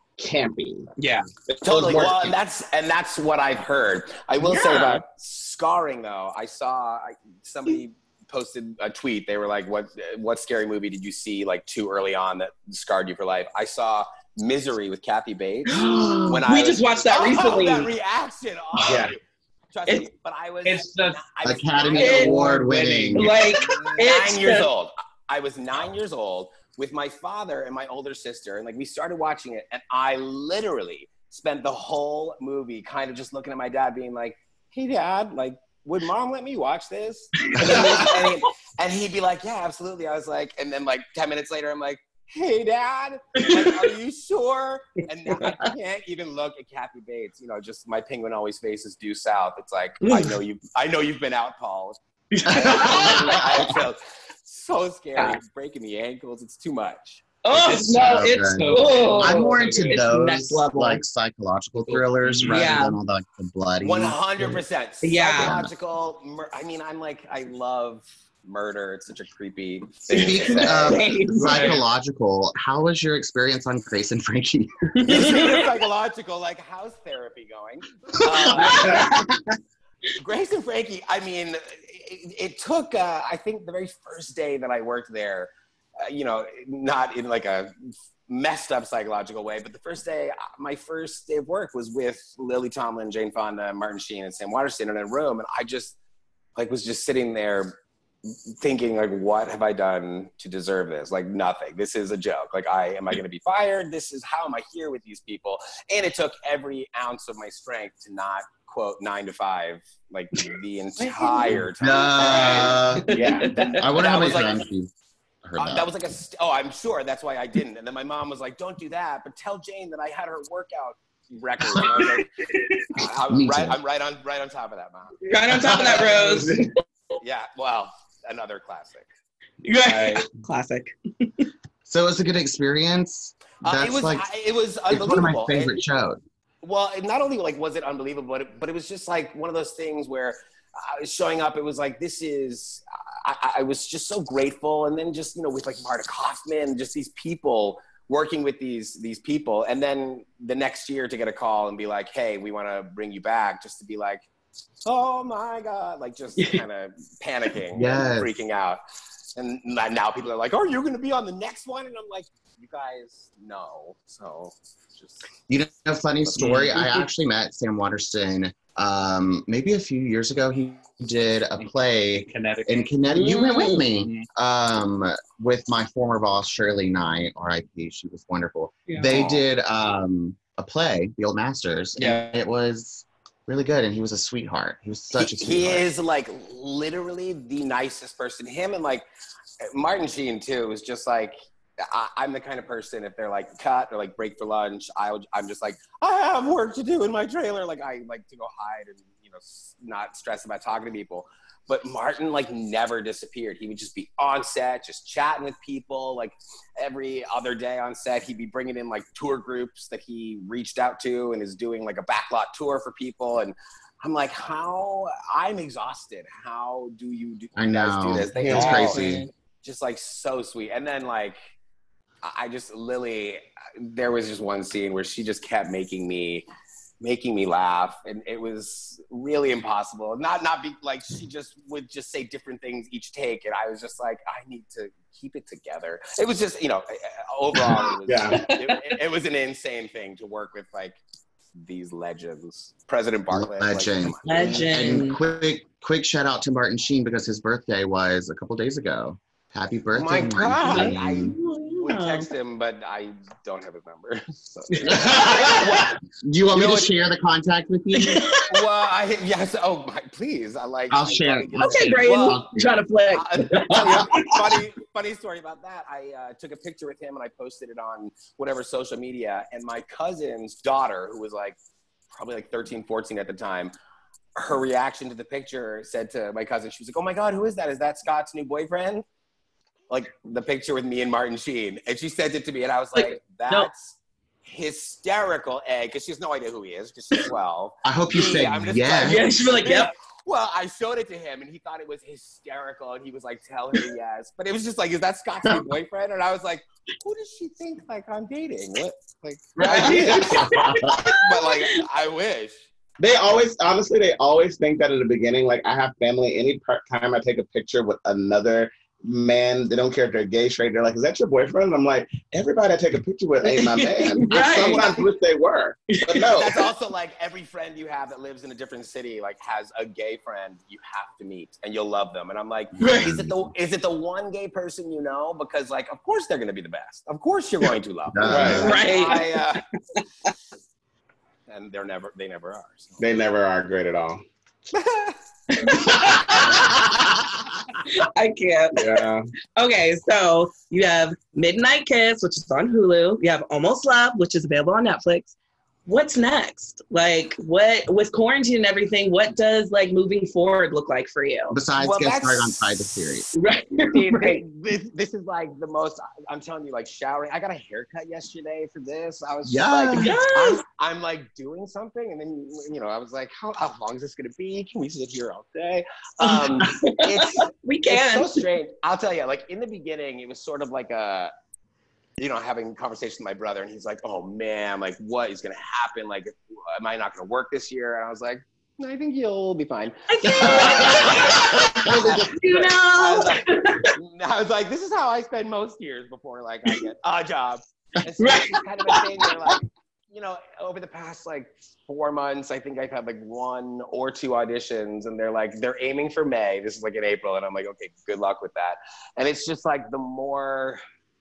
campy. Yeah. Totally. Well, and that's and that's what I've heard. I will say Yeah. about scarring though. I saw somebody posted a tweet. They were like, "What what scary movie did you see like too early on that scarred you for life?" I saw Misery with Kathy Bates. When we I was- just watched that Oh, recently. that reaction. Oh, Yeah. Trust me. It's- But I was It's the I was Academy Award winning. like nine years the- old. I was nine years old with my father and my older sister, and like we started watching it, and I literally spent the whole movie kind of just looking at my dad, being like, "Hey, dad, like." Would mom let me watch this? And, then he- and, he, and he'd be like, "Yeah, absolutely." I was like, and then like ten minutes later, I'm like, "Hey, dad, like, are you sure?" And I can't even look at Kathy Bates. You know, just my penguin always faces due south. It's like I know you. I know you've been out, Paul. I felt so scary, breaking the ankles. It's too much. Oh It's no, so it's good. oh, I'm more into it's those next level. like psychological thrillers rather than all the, like, the bloody. One hundred percent Yeah. psychological. Mur- I mean, I'm like, I love murder. It's such a creepy. Thing. Speaking of psychological, how was your experience on Grace and Frankie? psychological, like how's therapy going? Uh, Grace and Frankie, I mean, it, it took uh, I think the very first day that I worked there, uh, you know, not in like a messed up psychological way, but the first day, uh, my first day of work was with Lily Tomlin, Jane Fonda, Martin Sheen, and Sam Waterston in a room, and I just like was just sitting there thinking like what have i done to deserve this? Like nothing. This is a joke. Like i am i going to be fired? This is how am i here with these people? And it took every ounce of my strength to not quote nine to five like the entire time Uh, yeah that, I wonder how many was like- times you heard uh, that. that was like a st- oh i'm sure that's why i didn't and then my mom was like don't do that but tell jane that i had her workout record I was like, I'm Me right too. i'm right on right on top of that mom Right on top of that, Rose. yeah well another classic Right. Classic. so it's a good experience. Uh, it was like I- it was it's one of my favorite And- shows. Well, not only like was it unbelievable, but it, but it was just like one of those things where I was showing up. It was like this is. I, I- was just so grateful, and then just you know with like Marta Kauffman, just these people working with these these people, and then the next year to get a call and be like, hey, we want to bring you back, just to be like, oh my god, like just kind of panicking, Yes. freaking out. And now people are like, "Are you're going to be on the next one?" And I'm like, "You guys know." So just You know, a funny story. I actually met Sam Waterston um, maybe a few years ago. He did a play Connecticut. in Connecticut. You went with me Mhm. um, with my former boss Shirley Knight, R.I.P. She was wonderful. They Aw. did um, a play, The Old Masters. and Yeah. it was really good, and he was a sweetheart. He was such he, a sweetheart. he is like literally the nicest person. Him and like Martin Sheen too is just like I, I'm the kind of person if they're like cut or like break for lunch, I I'm just like I have work to do in my trailer. Like I like to go hide and you know not stress about talking to people. But Martin like never disappeared. He would just be on set, just chatting with people. Like every other day on set, he'd be bringing in like tour groups that he reached out to and is doing like a backlot tour for people. And I'm like, how? I'm exhausted. How do you do, I guys know. do this? They It's crazy. Just like so sweet. And then like, I just Lily. There was just one scene where she just kept making me, making me laugh, and it was really impossible. Not not be like she just would just say different things each take, and I was just like, I need to keep it together. It was just you know eh, eh, overall, it was, Yeah. it, it- it was an insane thing to work with like these legends. President Bartlet, like, Legend. come on. Legend. And quick, quick shout out to Martin Sheen because his birthday was a couple days ago. Happy birthday. Oh my birthday, God. Martin I, Sheen. would text him, but I don't have his number. So. Do you want You me know to what- share the contact with you? well, I yes. Oh, my, please. I like. I'll I share gotta it. get- Okay, Braden. Well, trying to flex. uh, funny, funny story about that. I uh, took a picture with him and I posted it on whatever social media. And my cousin's daughter, who was like probably like 13, 14 at the time, her reaction to the picture said to my cousin, she was like, "Oh my god, who is that? Is that Scott's new boyfriend?" Like the picture with me and Martin Sheen, and she sent it to me, and I was like, Like, "That's." Hysterical egg because she has no idea who he is because she's 12. I hope you say, Yeah, said I'm just yes. like- Yeah, she'd be like, yep. Well, I showed it to him and he thought it was hysterical and he was like, tell her yes. But it was just like, is that Scott's new boyfriend? And I was like, who does she think like I'm dating? What? Like, but like, I wish. They always, honestly, they always think that at the beginning, like I have family. Any part- time I take a picture with another man, they don't care if they're gay, straight. They're like, "Is that your boyfriend?" And I'm like, "Everybody I take a picture with ain't my man." Right. sometimes wish they were, but no. That's also like every friend you have that lives in a different city, like has a gay friend you have to meet and you'll love them. And I'm like, is it the is it the one gay person you know? Because like, of course they're gonna be the best. Of course you're going to love them. Right. Right. I, uh, and they're never they never are. so. They never are great at all. I can't. Yeah. Okay, so you have Midnight Kiss, which is on Hulu. You have Almost Love, which is available on Netflix. What's next? Like, what with quarantine and everything? What does like moving forward look like for you? Besides, Well, get started on Pride the Series. Right, Dude, right. this, this is like the most i'm telling you like showering i got a haircut yesterday for this i was just Yeah. like Yes. I'm, I'm like doing something and then you know i was like how, how long is this going to be can we sit here all day um it's We it's so strange i'll tell you like in the beginning it was sort of like a you know having a conversation with my brother and he's like oh man like what is going to happen like am i not going to work this year and i was like I think you'll be fine. you know. I was, like, I was like, this is how I spend most years before like I get a job. And so Right. it's kind of a thing where like, you know, over the past like four months, I think I've had like one or two auditions, and they're like, they're aiming for May. This is like in April, and I'm like, okay, good luck with that. And it's just like the more